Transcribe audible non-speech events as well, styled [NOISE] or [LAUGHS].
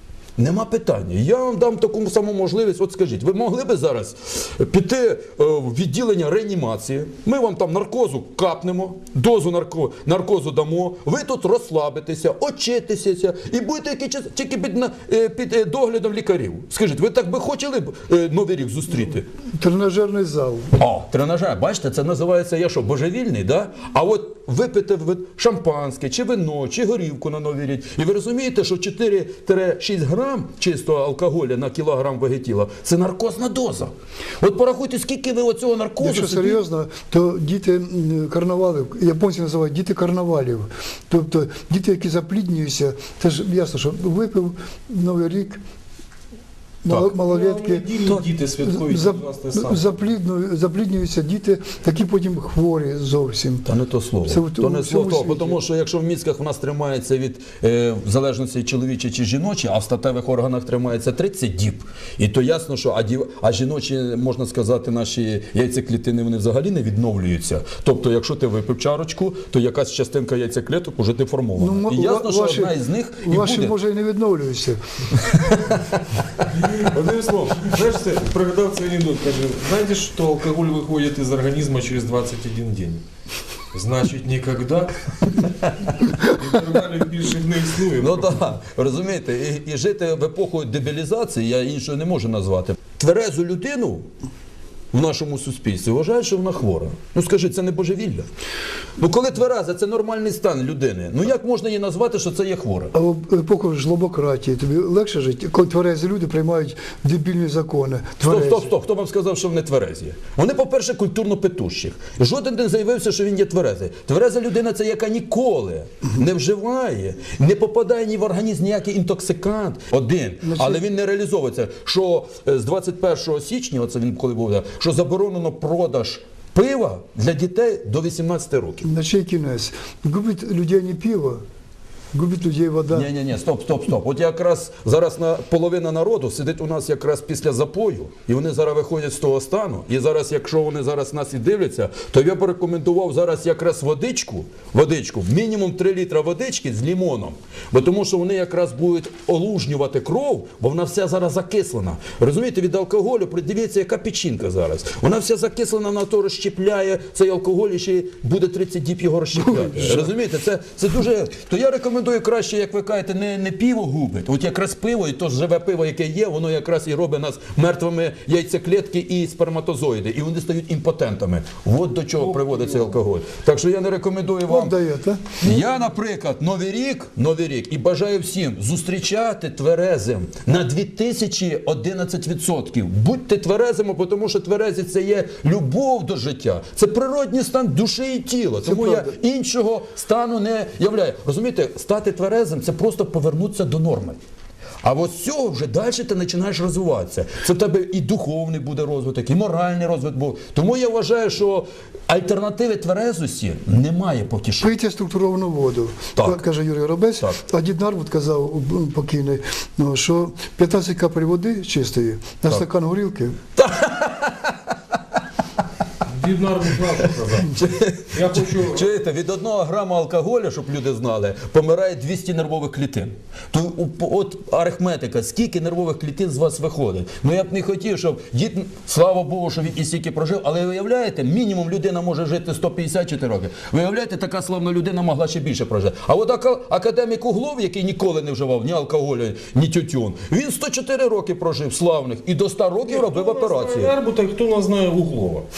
Нема питання. Я вам дам таку саму можливість. От скажіть, ви могли би зараз піти е, в відділення реанімації? Ми вам там наркозу капнемо, дозу нарко, наркозу дамо. Ви тут розслабитеся, очитися і будете який час тільки під, е, під е, доглядом лікарів. Скажіть, ви так би хотіли б новий рік зустріти? Тренажерний зал. О, тренажер, бачите, це називається я що, божевільний, да? А от випити ви- шампанське, чи вино, чи горівку на новий рік. І ви розумієте, що 4-6 грам чистого алкоголя на кілограм вегетіла – це наркозна доза. От порахуйте, скільки ви оцього наркозу Якщо собі- серйозно, то діти карнавалів, японці називають діти карнавалів. Тобто діти, які запліднюються, це ж ясно, що випив Новий рік, мало- малолетки. Ну, діти святкують, За- у нас те саме. заплідну- запліднюються діти, такі потім хворі зовсім. Та не то слово. Це то не слово, тому що якщо в мізках в нас тримається від е, залежності чоловічі чи жіночі, а в статевих органах тримається 30 діб, і то ясно, що а, дів, а жіночі, можна сказати, наші яйцеклітини вони взагалі не відновлюються. Тобто, якщо ти випив чарочку, то якась частинка яйцекліток уже деформована. м- і ясно, що ваші- одна із них і ваші, буде. може, і не відновлюються. [LAUGHS] Одним словом, знаешь, пригадав цей анекдот, каже, знаете, что алкоголь выходит из организма через 21 день? Значить, ніколи. Більше не існує. Ну так, розумієте, і, і жити в епоху дебілізації, я іншого не можу назвати. Тверезу людину в нашому суспільстві вважають, що вона хвора. Ну скажи, це не божевілля. Ну коли твереза, це нормальний стан людини. Ну як можна її назвати, що це є хвора? А епоху жлобократії тобі легше жити, коли тверезі люди приймають дебільні закони. Стоп, Тверезі. стоп, стоп. Хто вам сказав, що вони тверезі? Вони, по-перше, культурно петущих. Жоден не заявився, що він є тверезий. Твереза людина це яка ніколи не вживає, не попадає ні в організм ніякий інтоксикант. Один. Але він не реалізовується. Що е, з 21 січня, оце він коли був, що заборонено продаж пива для дітей до 18 років. На чий кінець? Губить людей не пиво, губить людей вода. Ні, ні, ні, стоп, стоп, стоп. От якраз зараз на половина народу сидить у нас якраз після запою, і вони зараз виходять з того стану. І зараз, якщо вони зараз нас і дивляться, то я б рекомендував зараз якраз водичку, водичку, мінімум 3 літра водички з лімоном. Бо тому що вони якраз будуть олужнювати кров, бо вона вся зараз закислена. Розумієте, від алкоголю, придивіться, яка печінка зараз. Вона вся закислена, вона то розщепляє цей алкоголь і ще буде 30 діб його розщепляти. Розумієте, це, це дуже. То я рекомендую краще, як ви кажете, не, не пиво губить. От якраз пиво, і то живе пиво, яке є, воно якраз і робить нас мертвими яйцеклітки і сперматозоїди. І вони стають імпотентами. От до чого приводить цей алкоголь. Так що я не рекомендую вам. От дає, так? Я, наприклад, новий рік, новий рік і бажаю всім зустрічати тверезим на 2011%. Будьте тверезими, тому що тверезі це є любов до життя, це природній стан душі і тіла. Тому я іншого стану не являю. Розумієте, стати тверезим це просто повернутися до норми. А з цього вже далі ти починаєш розвиватися. Це в тебе і духовний буде розвиток, і моральний розвиток. буде. Тому я вважаю, що альтернативи тверезості немає поки що. Пийте структуровану воду, Так. каже Юрій Робець. Так. А дід Нарбут казав покійний, ну, що 15 капель води чистої на стакан горілки. Дід Нарбут правду казав. Я хочу... Чуєте, від одного грама алкоголю, щоб люди знали, помирає 200 нервових клітин. То от арифметика, скільки нервових клітин з вас виходить? Ну я б не хотів, щоб дід, слава Богу, що він і стільки прожив, але виявляєте, мінімум людина може жити 154 роки. Виявляєте, така славна людина могла ще більше прожити. А от академік Углов, який ніколи не вживав ні алкоголю, ні тютюн, він 104 роки прожив славних і до 100 років робив. Нарбута, хто нас знає Углова?